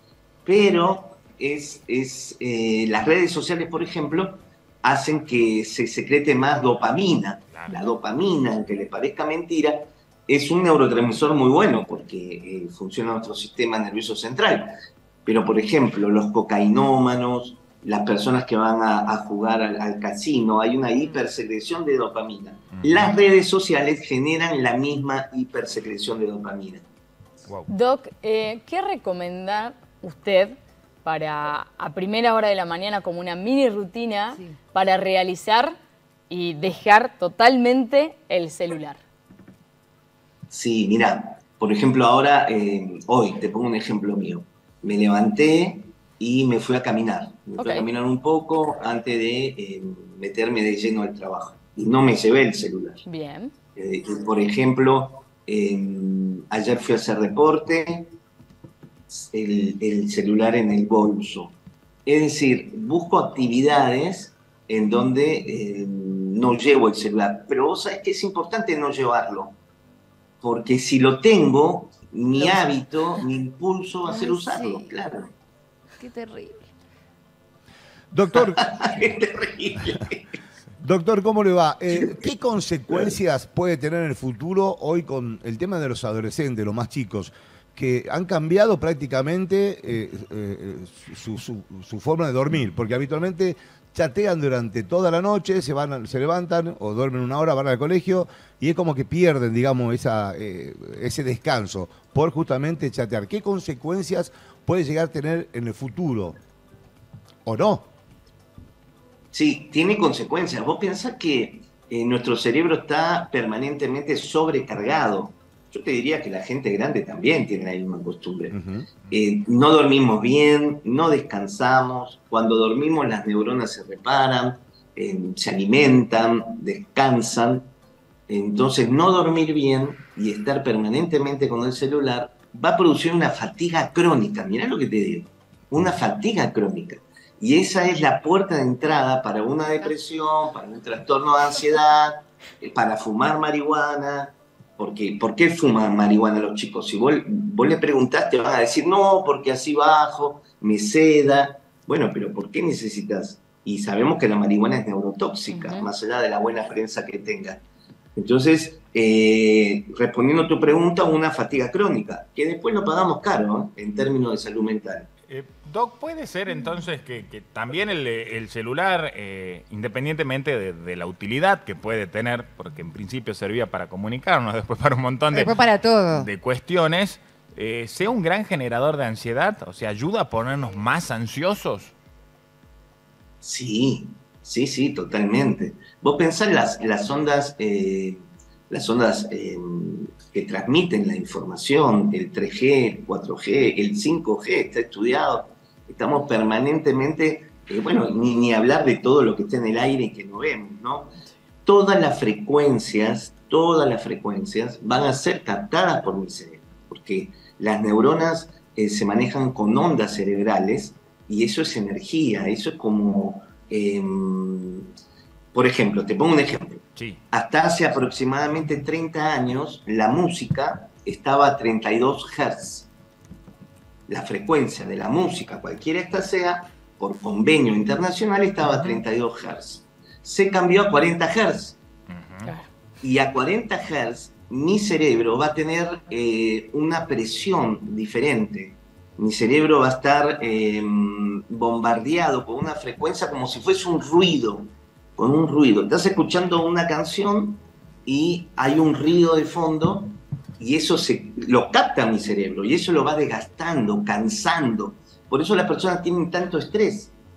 Pero es, es eh, las redes sociales, por ejemplo, hacen que se secrete más dopamina. La dopamina, aunque le parezca mentira, es un neurotransmisor muy bueno porque eh, funciona nuestro sistema nervioso central. Pero, por ejemplo, los cocainómanos, las personas que van a, jugar al, casino, hay una hipersecreción de dopamina. Las redes sociales generan la misma hipersecreción de dopamina. Doc, eh, ¿qué recomienda usted para a primera hora de la mañana como una mini rutina para realizar y dejar totalmente el celular? Sí, mira, por ejemplo, ahora, eh, hoy, te pongo un ejemplo mío. Me levanté y me fui a caminar. Me fui a caminar un poco antes de eh, meterme de lleno al trabajo. Y no me llevé el celular. Bien. Eh, por ejemplo, ayer fui a hacer deporte, el, el, celular en el bolso. Es decir, busco actividades en donde no llevo el celular. Pero vos sabés que es importante no llevarlo, porque si lo tengo, mi hábito, mi impulso va a ser usarlo, claro. Qué terrible. Doctor, Qué terrible. doctor, ¿cómo le va? Eh, ¿Qué consecuencias puede tener en el futuro hoy con el tema de los adolescentes, los más chicos, que han cambiado prácticamente eh, eh, su, su- su forma de dormir? Porque habitualmente chatean durante toda la noche, se, van, se levantan o duermen una hora, van al colegio y es como que pierden, digamos, esa, eh, ese descanso por justamente chatear. ¿Qué consecuencias puede llegar a tener en el futuro? ¿O no? Sí, tiene consecuencias. Vos pensás que eh, nuestro cerebro está permanentemente sobrecargado. Yo te diría que la gente grande también tiene la misma costumbre. Eh, no dormimos bien, no descansamos. Cuando dormimos las neuronas se reparan, eh, se alimentan, descansan. Entonces no dormir bien y estar permanentemente con el celular va a producir una fatiga crónica. Mirá lo que te digo, una fatiga crónica. Y esa es la puerta de entrada para una depresión, para un trastorno de ansiedad, eh, para fumar marihuana. Porque, ¿Por qué fuman marihuana los chicos? Si vos, vos le preguntaste, van a decir, no, porque así bajo, me seda. Bueno, pero ¿por qué necesitas? Y sabemos que la marihuana es neurotóxica, Ujú. más allá de la buena prensa que tenga. Entonces, eh, respondiendo a tu pregunta, una fatiga crónica, que después lo pagamos caro ¿eh? en términos de salud mental. Eh, Doc, ¿puede ser entonces que, que también el, el celular, eh, independientemente de, de la utilidad que puede tener, porque en principio servía para comunicarnos, después para un montón de, Después para todo. de cuestiones, eh, sea un gran generador de ansiedad? O sea, ¿ayuda a ponernos más ansiosos? Sí, sí, sí, totalmente. Vos pensás las, las ondas, eh, las ondas que transmiten la información, el 3G, el 4G, el 5G, está estudiado. Estamos permanentemente, eh, bueno, ni, ni hablar de todo lo que está en el aire y que no vemos, ¿no? Todas las frecuencias, todas las frecuencias van a ser captadas por mi cerebro, porque las neuronas eh, se manejan con ondas cerebrales y eso es energía, eso es como, em, por ejemplo, te pongo un ejemplo. Sí. Hasta hace aproximadamente 30 años, la música estaba a 32 Hz. La frecuencia de la música, cualquiera esta sea, por convenio internacional, estaba a 32 Hz. Se cambió a 40 Hz. Ujú. Claro. Y a 40 Hz, mi cerebro va a tener eh, una presión diferente. Mi cerebro va a estar eh, bombardeado con una frecuencia como si fuese un ruido, con un ruido. Estás escuchando una canción y hay un ruido de fondo y eso se, lo capta mi cerebro y eso lo va desgastando, cansando. Por eso las personas tienen tanto estrés